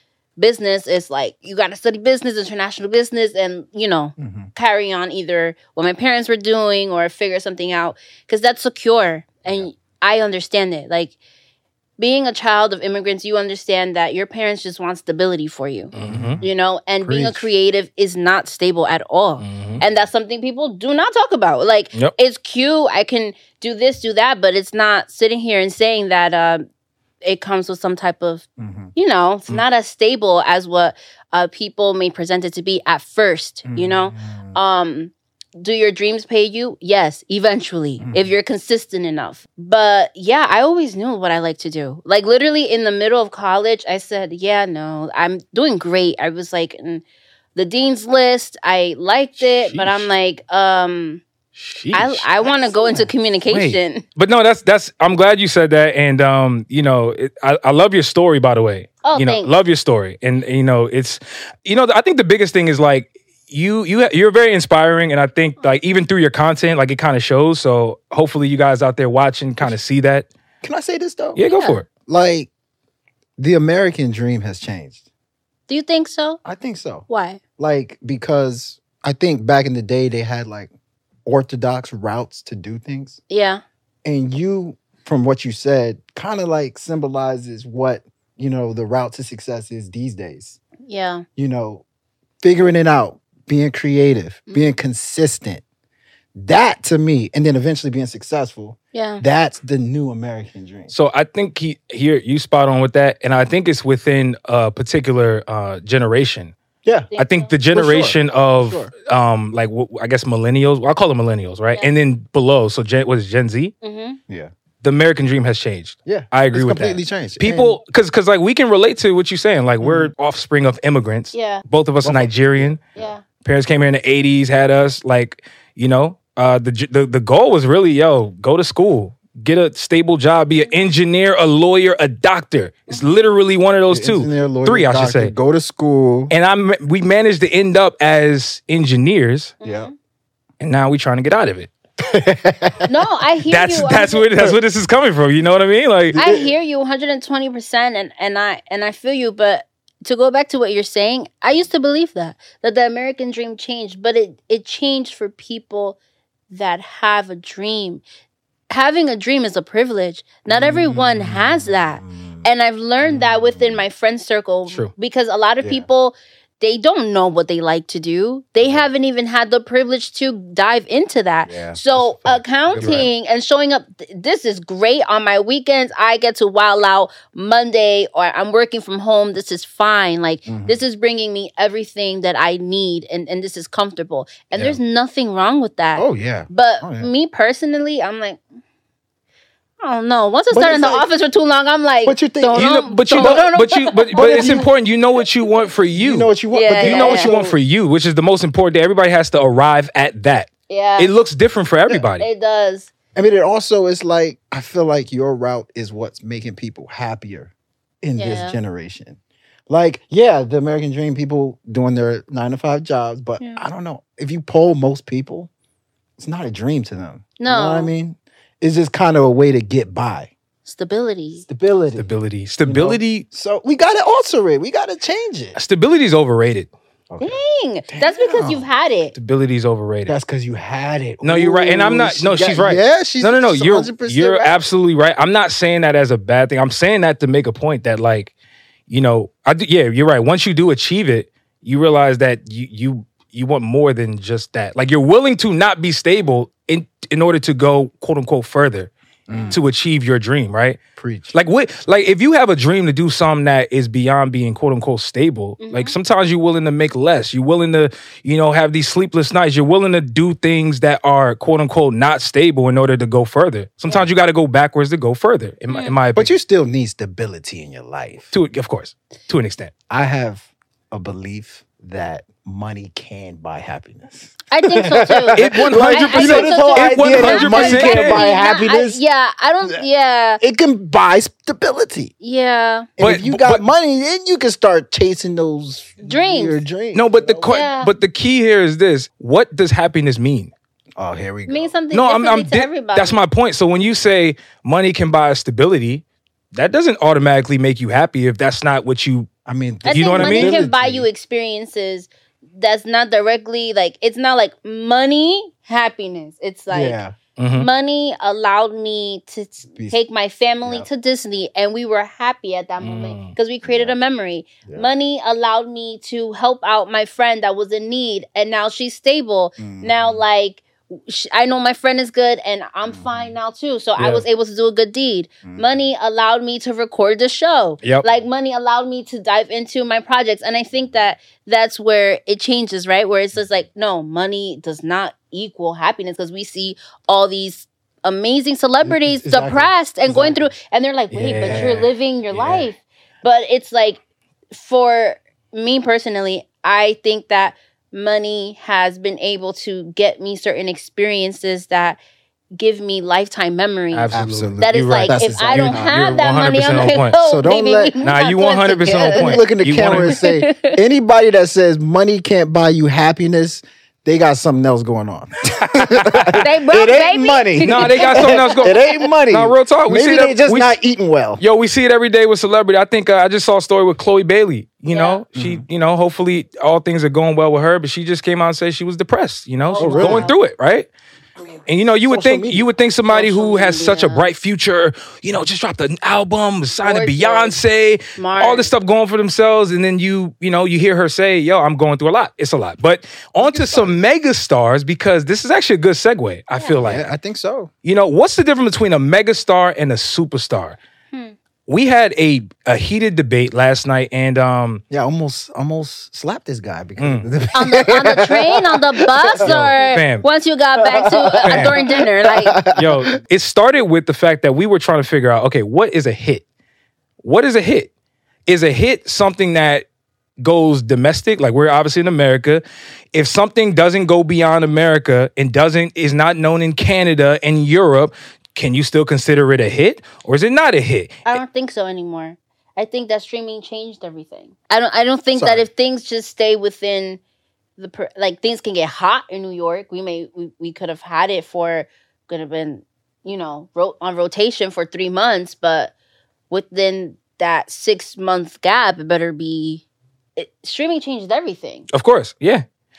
business is like you got to study business, international business, and you know Mhm. carry on either what my parents were doing or figure something out because that's secure and i understand it like being a child of immigrants you understand that your parents just want stability for you Mhm. you know and being a Preach. creative is not stable at all Mhm. and that's something people do not talk about like Yep. it's cute i can do this do that but it's not sitting here and saying that uh, it comes with some type of Mhm. you know it's Mm. not as stable as what uh, people may present it to be at 1st Mm-hmm. you know Mhm. um, do your dreams pay you? Yes, eventually, Mm. Mhm. if you're consistent enough. But yeah, I always knew what I like to do. Like literally in the middle of college, I said, "Yeah, no, I'm doing great." I was like in the dean's list. I liked it, but I'm Sheesh. like, um, I Sheesh. I want to go into Excellent. communication. But no, that's that's. I'm glad you said that, and um, you know, it, I I love your story. By the way, Oh, you know, thanks. love your story, and you know, it's, you know, I think the biggest thing is like you you you're very inspiring, and I think like even through your content, like it kind of shows. So hopefully, you guys out there watching kind of see that. Can I say this though? Yeah, go Yeah. for it. Like the American dream has changed. Do you think so? I think so. Why? Like because I think back in the day they had like orthodox routes to do things. Yeah. and you from what you said kind of like symbolizes what you know the route to success is these days Yeah. you know figuring it out being creative Mhm. Mm-hmm. being consistent that to me and then eventually being successful Yeah. that's the new american dream So I think he here you spot on with that, and I think it's within a particular uh, generation. yeah I think the sure. generation of sure. um like w- I guess millennials. Well, I call them millennials, right? Yeah. And then below, so gen, what is it, Gen Z? hmm yeah The American dream has changed. yeah I agree it's with completely that. changed People, because because like we can relate to what you're saying. Like we're offspring of immigrants. Yeah. Mm-hmm. Both of us are Both of- Nigerian. Yeah. Parents came here in the '80s, had us like you know. Uh, the, j- the the goal was really yo go to school, get a stable job, be an engineer, a lawyer, a doctor. It's literally one of those The two. engineer, lawyer, Three, I should say. go to school and I'm we managed to end up as engineers, Mm-hmm. Yeah. and now we're trying to get out of it. No, I hear That's you. that's I'm just- where that's where this is coming from. You know what I mean? Like I hear you 120% and and I and I feel you but to go back to what you're saying I used to believe that that the American dream changed but it it changed for people that have a dream having a dream is a privilege not everyone has that and I've learned that within my friend circle True. because a lot of Yeah. people they don't know what they like to do they haven't even had the privilege to dive into that yeah so That's a fact. accounting and showing up, th- this is great. On my weekends, I get to wild out Monday, or I'm working from home. This is fine. Like Mhm. this is bringing me everything that I need, and and this is comfortable. And Yeah. there's nothing wrong with that. oh yeah But Oh, yeah. me personally, I'm like. I don't know. Once I But start in it's the like- office for too long, I'm like, But you think- Oh, don't you know, know- but you don't know, know. but you but but it's important. You know what you want for you. you know what you want Yeah, but You then know what yeah. you want for you, which is the most important. thing. Everybody has to arrive at that. yeah, It looks different for everybody. it does. I mean, it also is like I feel like your route is what's making people happier in Yeah. this generation. Like, yeah, the American dream people doing their nine to five jobs, but Yeah. I don't know if you poll most people, it's not a dream to them. you know what I No. mean, it's just kind of a way to get by Stability. stability. Stability, stability, So we gotta alter it. We gotta change it. stability is overrated. Okay. Dang, that's because Damn. you've had it. Stability is overrated. That's because you had it. No, you're right. And I'm Ooh, not- no, she she's right. Yeah, she's no, no, no. she's You're 100% you're right. absolutely right. I'm not saying that as a bad thing. I'm saying that to make a point that like, you know, I do, yeah, you're right. Once you do achieve it, you realize that you you you want more than just that. Like you're willing to not be stable in in order to go quote unquote further Mm. to achieve your dream, right? preach. Like what like if you have a dream to do something that is beyond being quote unquote stable, Mhm. like sometimes you're willing to make less. You're willing to, you know, have these sleepless nights. You're willing to do things that are quote unquote not stable in order to go further. Sometimes you gotta go backwards to go further, Mm. in my in my But opinion. you still need stability in your life. But you to of course, to an extent. I have a belief that money can buy happiness. I think so too. It 100% I- I You know, think this so whole too. It idea that 100% money can. can't buy I- happiness. yeah, I don't. Yeah, It can buy stability. yeah. And But- if you got but- money, then you can start chasing those Dreams. Your dreams. No, but the que- Yeah. but the key here is this: what does happiness mean? oh, here we It go. means something no, I'm, differently I'm to di- everybody. that's my point. So when you say money can buy stability, that doesn't automatically make you happy if that's not what you. I mean, I You know think what I money mean? can buy you experiences that's not directly like it's not like money happiness. It's like yeah, Mm-hmm. Mhm. money allowed me to t- Be- take my family yeah. to Disney and we were happy at that moment Mm. because we created Yeah. a memory. Yeah. Money allowed me to help out my friend that was in need and now she's stable. Now Mhm. like sh- I know my friend is good and I'm Mhm. fine now too. So I Yeah. was able to do a good deed. Mhm. Money allowed me to record the show. Yep. Like money allowed me to dive into my projects and I think that that's where it changes, right? Where it's just like no, money does not equal happiness because we see all these Mm, amazing celebrities Exactly. depressed and going through Exactly. and they're like, "Wait, but you're Yeah. living your Yeah. life." But it's like for me personally, I think that money has been able to get me certain experiences that give me lifetime memories. Absolutely. That is You're right. like That's if I exactly- don't You're- have you're that money, I'm 100% on gonna point. go. So don't baby, let- we're Nah, not you doing 100% on together. point. Look at the You camera wanna- and say, anybody that says money can't buy you happiness, they got something else going on. They broke, it ain't baby. money. nah, they got something else going. it ain't money. Nah, real talk. We Maybe see that- they just we- not eating well. Yo, we see it every day with celebrity. I think uh, I just saw a story with Chloe Bailey. You Yeah. Mm-hmm. know, she, you know, hopefully all things are going well with her, but she just came out and said she was depressed. You know, Oh, she was really? going through it, right? And you know, you would Social think media. you would think somebody Social who has such a media. bright future, you know, just dropped an album, signed a Gorgeous. Beyonce, Smart. all this stuff going for themselves, and then you, you know, you hear her say, "Yo, I'm going through a lot. It's a lot." But onto some mega stars because this is actually a good segue. I feel like I think so. you know, what's the difference between a megastar and a superstar? Hmm. We had a, a heated debate last night, and um, Yeah, almost almost slapped this guy because Mm. on the, on the train, on the bus, or fam. once you got back to uh, Fam. during dinner, like yo, it started with the fact that we were trying to figure out, okay, what is a hit? What is a hit? Is a hit something that goes domestic? Like we're obviously in America. If something doesn't go beyond America and doesn't is not known in Canada and Europe, can you still consider it a hit, or is it not a hit? I don't think so anymore. I think that streaming changed everything. I don't. I don't think that Sorry. if things just stay within the per, like things can get hot in New York. We may we, we could have had it for could have been you know ro- on rotation for three months, but within that six month gap, it better be. It, streaming changed everything. Of course, yeah.